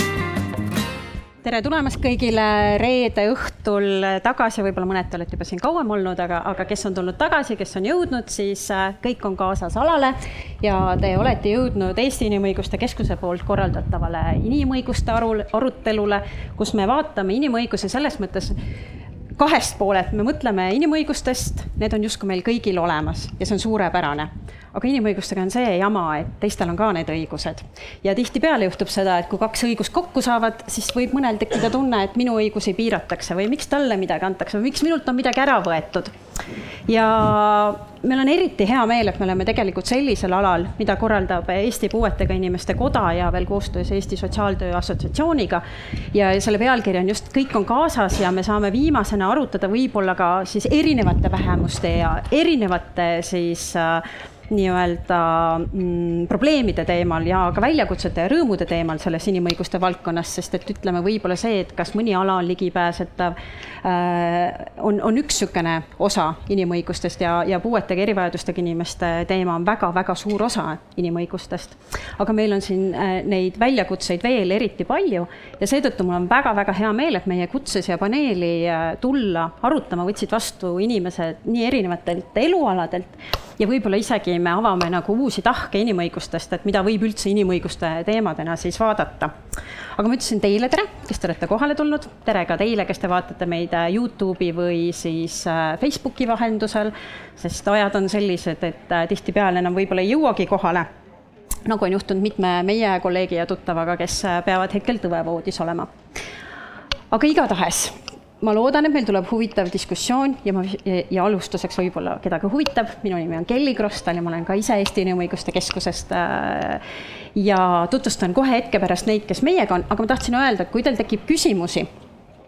Tere tulemast kõigile reede õhtul tagasi, võib-olla mõned te olete juba siin kauem olnud, aga, aga kes on tulnud tagasi, kes on jõudnud, siis äh, kõik on kaasas alale. Ja te olete jõudnud Eesti Inimõiguste Keskuse poolt korraldatavale inimõiguste arul, arutelule, kus me vaatame inimõigusi selles mõttes kahest poolelt, me mõtleme inimõigustest, need on justkui meil kõigil olemas ja see on suurepärane. Aga inimõigustega on see jama, et teistel on ka need õigused. ja tihtipeale juhtub seda, et kui kaks õigust kokku saavad, siis võib mõnel tekkida tunne, et minu õigusi piiratakse või miks talle midagi antakse või miks minult on midagi ära võetud. ja meil on eriti hea meel, et me oleme tegelikult sellisel alal, mida korraldab Eesti Puuetega Inimeste Koda ja veel koostöös Eesti Sotsiaaltöö Assotsiatsiooniga. ja selle pealkiri on just Kõik on kaasas ja me saame viimasena arutada võib-olla ka siis erinevate vähemuste ja erinevate siis äh, nii-öelda mm, probleemide teemal ja ka väljakutsete ja rõõmude teemal selles inimõiguste valdkonnas, sest et ütleme, võib-olla see, et kas mõni ala on ligipääsetav äh,, on, on üks niisugune osa inimõigustest ja, ja puuetega erivajadustega inimeste teema on väga-väga suur osa inimõigustest. aga meil on siin äh, neid väljakutseid veel eriti palju ja seetõttu mul on väga-väga hea meel, et meie kutse siia paneeli äh, tulla arutama võtsid vastu inimesed nii erinevatelt elualadelt ja võib-olla isegi me avame nagu uusi tahke inimõigustest, et mida võib üldse inimõiguste teemadena siis vaadata. aga ma ütlesin teile tere, kes te olete kohale tulnud, tere ka teile, kes te vaatate meid äh, Youtube'i või siis äh, Facebooki vahendusel, sest ajad on sellised, et äh, tihtipeale enam võib-olla ei jõuagi kohale nagu on juhtunud mitme meie kolleegi ja tuttavaga, kes peavad hetkel tõevoodis olema. aga igatahes ma loodan, et meil tuleb huvitav diskussioon ja ma, ja alustuseks võib-olla kedagi huvitab, minu nimi on Kelly Krostal ja ma olen ka ise Eesti Inimõiguste Keskusest. Äh, ja tutvustan kohe hetke pärast neid, kes meiega on, aga ma tahtsin öelda, et kui teil tekib küsimusi